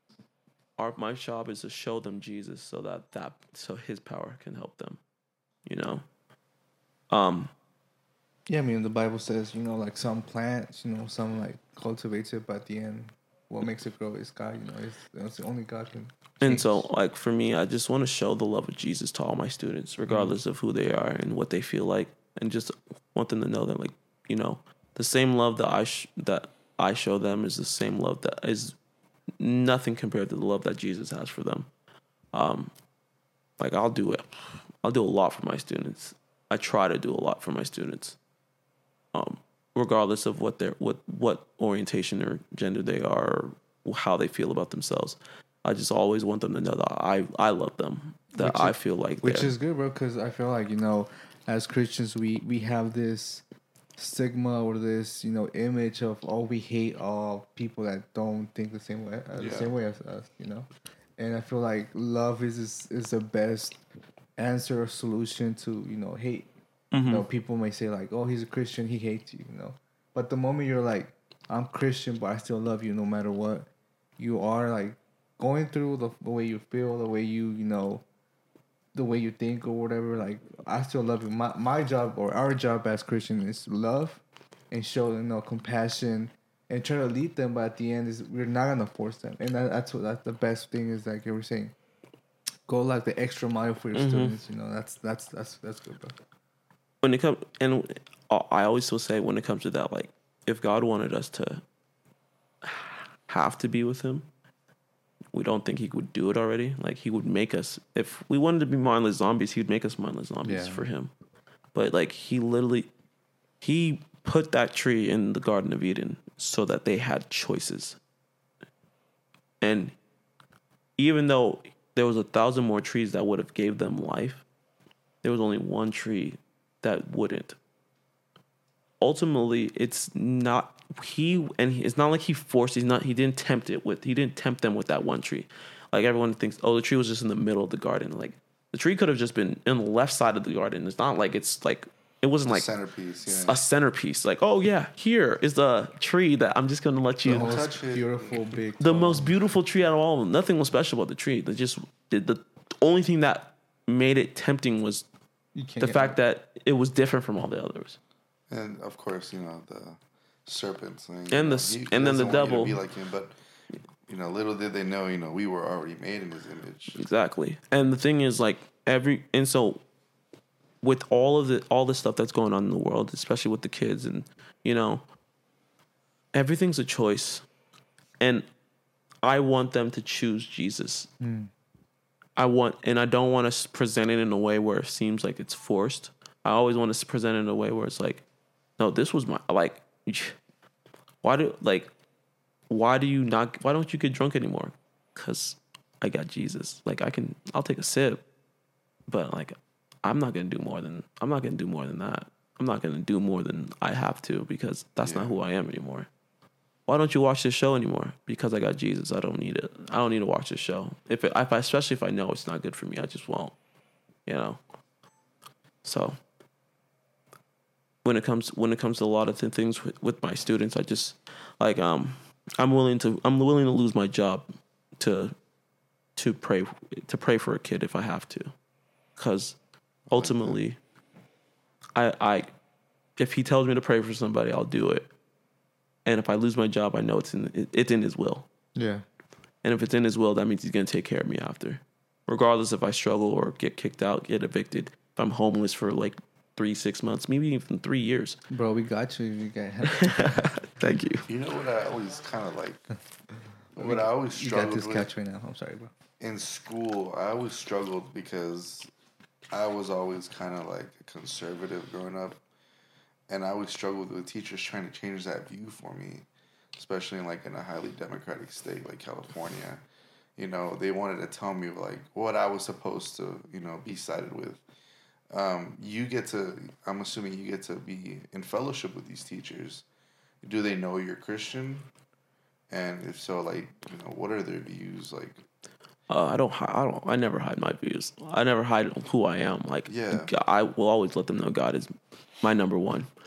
Our my job is to show them Jesus so that that so His power can help them. You know. Um. Yeah, I mean the Bible says, you know, like some plants, you know, some like cultivates it, but at the end, what makes it grow is God. You know, it's, it's the only God can. And so, like for me, I just want to show the love of Jesus to all my students, regardless of who they are and what they feel like, and just want them to know that, like, you know, the same love that I sh- that I show them is the same love that is nothing compared to the love that Jesus has for them. Um, like I'll do it. I'll do a lot for my students. I try to do a lot for my students. Um, regardless of what their what what orientation or gender they are or how they feel about themselves. I just always want them to know that I I love them. That Which I is- feel like which is good, bro. Because I feel like you know, as Christians, we we have this stigma or this you know image of oh we hate all people that don't think the same way uh, Yeah. the same way as us, you know. And I feel like love is is, is the best answer or solution to you know hate. Mm-hmm. You know, people may say like, "Oh, he's a Christian, he hates you," you know. But the moment you're like, "I'm Christian, but I still love you no matter what," you are like going through the, the way you feel, the way you you know, the way you think or whatever. Like, I still love you. My my job or our job as Christian is love and show you know compassion and try to lead them. But at the end, is we're not gonna force them, and that, that's what that's the best thing is like you were saying. Go like the extra mile for your Mhm. students. You know, that's that's that's that's good, bro. when it comes and I always will say when it comes to that, like if God wanted us to have to be with Him, we don't think He would do it already. Like He would make us. If we wanted to be mindless zombies, He would make us mindless zombies Yeah. for Him. But like He literally, He put that tree in the Garden of Eden so that they had choices. And even though there was a thousand more trees that would have gave them life, there was only one tree that wouldn't. Ultimately, it's not he, and he, it's not like he forced. He's not. He didn't tempt it with. He didn't tempt them with that one tree. Like everyone thinks, oh, the tree was just in the middle of the garden. Like the tree could have just been in the left side of the garden. It's not like it's like it wasn't like centerpiece. Yeah. a centerpiece. Like, oh yeah, here is the tree that I'm just gonna let The you. most touch it. beautiful big. The tall- most beautiful tree out of all of them. Nothing was special about the tree. They just the, the only thing that made it tempting was the get fact that it was different from all the others. And of course, you know the serpents and, And know, the s- he- he and then the doesn't you to devil. be like him, but you know, little did they know, you know, we were already made in His image. Exactly. And the thing is, like every and so with all of the all the stuff that's going on in the world, especially with the kids, and you know, everything's a choice, and I want them to choose Jesus. Hmm. I want, and I don't want to present it in a way where it seems like it's forced. I always want to present it in a way where it's like, no, this was my like. Why do like? Why do you not? Why don't you get drunk anymore? Cause I got Jesus. Like I can, I'll take a sip, but like I'm not gonna do more than I'm not gonna do more than that. I'm not gonna do more than I have to because that's not who I am anymore. Why don't you watch this show anymore? Because I got Jesus. I don't need it. I don't need to watch this show. If, it, if I, especially if I know it's not good for me, I just won't. You know. So when it comes when it comes to a lot of th- things with, with my students, I just like um I'm willing to I'm willing to lose my job to to pray to pray for a kid if I have to, because ultimately, I I if he tells me to pray for somebody, I'll do it. And if I lose my job, I know it's in it's in his will. Yeah. And if it's in his will, that means he's gonna take care of me after, regardless if I struggle or get kicked out, get evicted. If I'm homeless for like three, six months, maybe even three years. Bro, we got you. You got Thank you. You know what I always kind of like what I always struggled You got this with catch right now. I'm sorry, bro. in school, I always struggled because I was always kind of like a conservative growing up, and I always struggled with teachers trying to change that view for me, especially in like in a highly democratic state like California. You know, they wanted to tell me like what I was supposed to, you know, be sided with. Um, you get to, I'm assuming you get to be in fellowship with these teachers. Do they know you're Christian? And if so, like, you know, what are their views? Like, Uh, I don't. I don't. I never hide my views. I never hide who I am. Like, Yeah. I will always let them know God is my number one.